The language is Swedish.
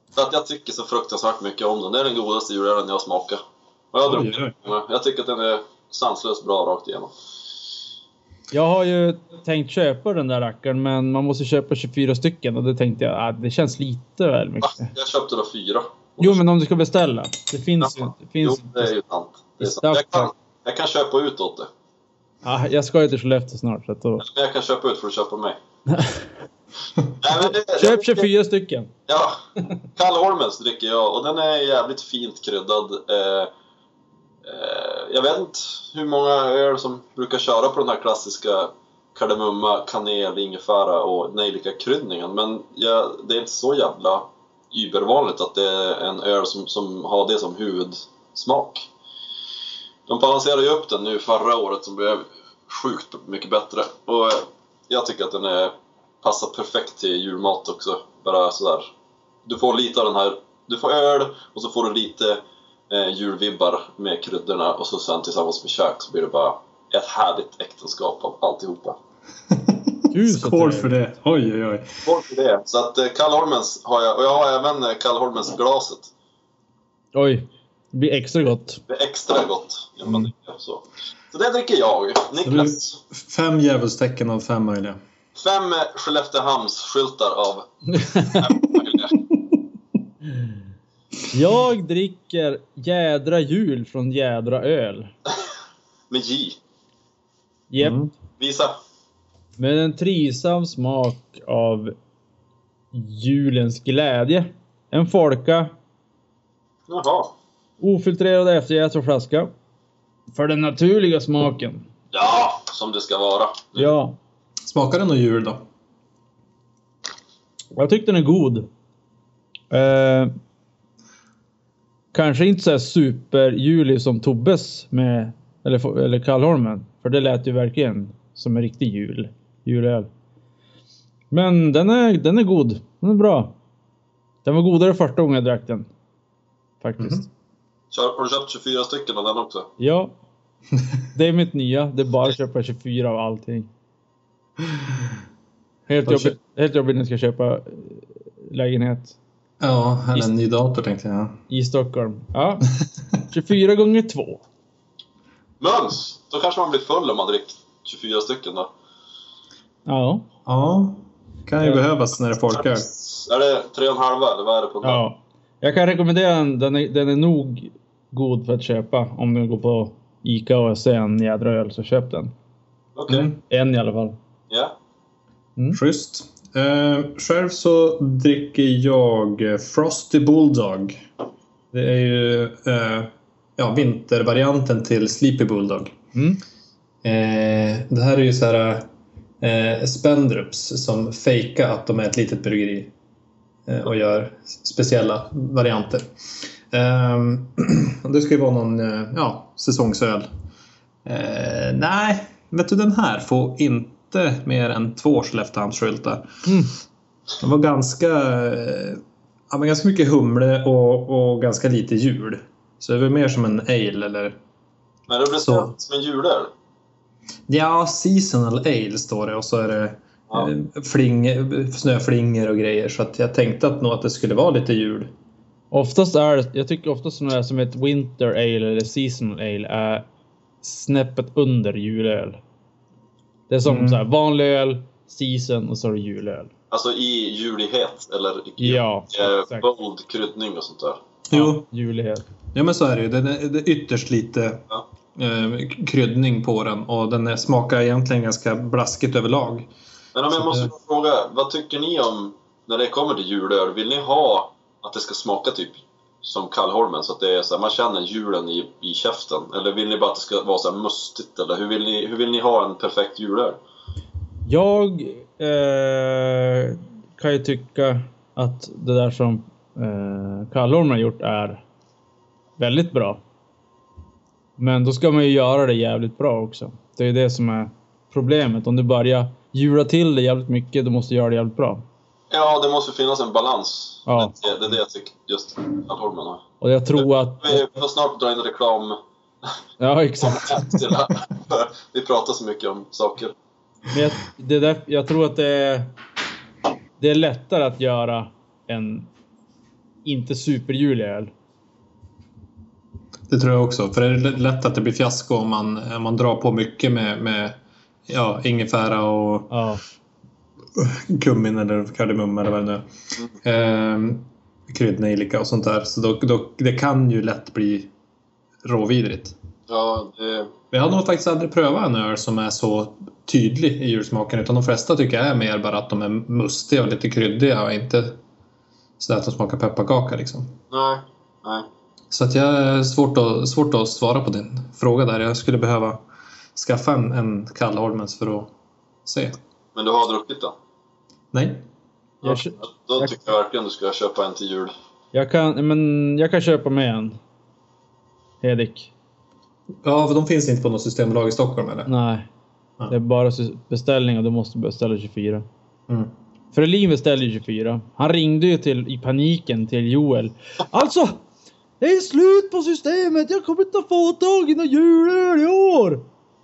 För att jag tycker så fruktansvärt mycket om den. Det är den godaste julölen jag har smakat. Och jag har druckit Oj, den. Jag tycker att den är sanslöst bra rakt igenom. Jag har ju tänkt köpa den där rackaren, men man måste köpa 24 stycken och det tänkte jag, ah, det känns lite väl Va? mycket. Jag köpte då fyra. Jo, men om du ska beställa. Det finns ju. Det Jo, finns det är ju. ju sant. Det är sant. Staff- Jag, kan, jag kan köpa ut åt det. Ah, jag ska ju till Skellefteå snart, så att då... Men jag kan köpa ut för att köpa mig. Nej, men det, Köp 24 stycken! Ja, Kallholmens dricker jag och den är jävligt fint kryddad. Eh, eh, jag vet inte hur många öl som brukar köra på den här klassiska kardemumma, kanel, ingefära och nejlikakryddningen men jag, det är inte så jävla übervanligt att det är en öl som, som har det som huvudsmak. De balanserade ju upp den nu förra året som blev sjukt mycket bättre och eh, jag tycker att den är passar perfekt till julmat också. Bara sådär. Du får lite av den här, du får öl och så får du lite eh, julvibbar med kryddorna och så sen tillsammans med kök så blir det bara ett härligt äktenskap av alltihopa. Gud, så Skål trevligt. för det! Oj, oj, oj. Skål för det! Så att eh, Kallholmens har jag, och jag har även eh, Kallholmens-glaset. Oj. Det blir extra gott. Det är extra gott genom att dricka så. Så det dricker jag. Niklas. Fem djävulstecken av fem möjliga. Fem eh, Skelleftehamns-skyltar av... Jag dricker Jädra jul från Jädra öl. med J. Jep. Mm. Visa. Med en trivsam smak av julens glädje. En folka, Jaha. ofiltrerad efterjäst och flaska. För den naturliga smaken. Ja, som det ska vara. Ja, Smakar den någon jul då? jag tyckte den är god. Eh, kanske inte så här superjulig som Tobbes med, eller, eller Kallholmen. För det lät ju verkligen som en riktig jul. Julöl. Men den är, den är god. Den är bra. Den var godare första gången jag drack den. Faktiskt. Kör, har du köpt 24 stycken av den också? Ja. Det är mitt nya. Det är bara att köpa 24 av allting. Helt Vad jobbigt, helt jobbigt när jag ska köpa eh, lägenhet Ja, eller Visst. en ny dator tänkte jag. i Stockholm. Ja. 24 gånger 2. Möns! Då kanske man blir full om man dricker 24 stycken då. Ja. Ja, kan ju Ja. behövas när det folkar. Är det tre och en halva eller vad är det på den? ja. Jag kan rekommendera den. Den är, den är nog god för att köpa. Om du går på Ica och ser en jädra öl så köp den. Okej. Mm. En i alla fall. Ja. Schysst. Eh, själv så dricker jag Frosty Bulldog. Det är ju eh, ja, vintervarianten till Sleepy Bulldog. Mm. Eh, det här är ju så här eh, Spendrups som fejkar att de är ett litet bryggeri eh, och gör speciella varianter. Ehm, det ska ju vara någon eh, ja, säsongsöl. Eh, nej, vet du den här får inte mer än två Skelleftehamnsskyltar. Mm. Den var ganska, eh, ja, men ganska mycket humle och, och ganska lite jul. Så det är väl mer som en ale eller Men det Så. blir så. som en julöl. Ja, seasonal ale står det och så är det Ja. eh, fling, snöflingor och grejer. Så att jag tänkte att nog att det skulle vara lite jul. Oftast är det- jag tycker oftast sådana där som ett Winter Ale eller Seasonal Ale är snäppet under julöl. Det är som Mm. så här, vanlig öl, season och så har du julöl. Alltså i julighet eller i Ja, eh, exakt. bold kryddning och sånt där. Jo, Julighet. ja, men så är det ju. Det är, det är ytterst lite Ja. eh, kryddning på den och den är, smakar egentligen ganska blaskigt överlag. Men om jag Så måste det- då fråga, vad tycker ni om när det kommer till julöl? Vill ni ha att det ska smaka typ som Kallholmen, så att det är så här, man känner julen i, i käften? Eller vill ni bara att det ska vara så här mustigt? Eller hur vill ni, hur vill ni ha en perfekt julöl? Jag eh, kan ju tycka att det där som eh, Kallorm har gjort är väldigt bra. Men då ska man ju göra det jävligt bra också. Det är ju det som är problemet. Om du börjar jula till det jävligt mycket, då måste du göra det jävligt bra. Ja, det måste finnas en balans. Ja. Det, det är det jag tycker just Kallholmen har. Och jag tror att... Vi får snart dra in reklam. Ja, exakt. Vi pratar så mycket om saker. Men jag, det där, jag tror att det är, det är lättare att göra en inte superjulig öl. Det tror jag också. För det är lätt att det blir fiasko om man, om man drar på mycket med, med ja, ingefära och Ja. kummin eller kardemumma eller vad det nu är. Ehm, kryddnejlika och sånt där. Så då, då, det kan ju lätt bli råvidrigt. Ja, det, Men jag har nog faktiskt aldrig prövat en öl som är så tydlig i julsmaken. Utan de flesta tycker jag är mer bara att de är mustiga och lite kryddiga och inte sådär att de smakar pepparkaka liksom. nej, nej. Så att jag är svårt att, svårt att svara på din fråga där. Jag skulle behöva skaffa en, en Kallholmens för att se. Men du har druckit den? Nej. Jag, kö- Då Jag- tycker jag verkligen du ska köpa en till jul. jag, kan, men jag kan köpa med en. Hedik. Ja, för de finns inte på något systembolag i Stockholm eller? Nej. Ja. Det är bara sy- beställning och du måste beställa 24. Mm. Frölin beställde ju 24. Han ringde ju till, i paniken till Joel. Alltså! Det är slut på systemet! Jag kommer inte att få tag i någon julöl i år!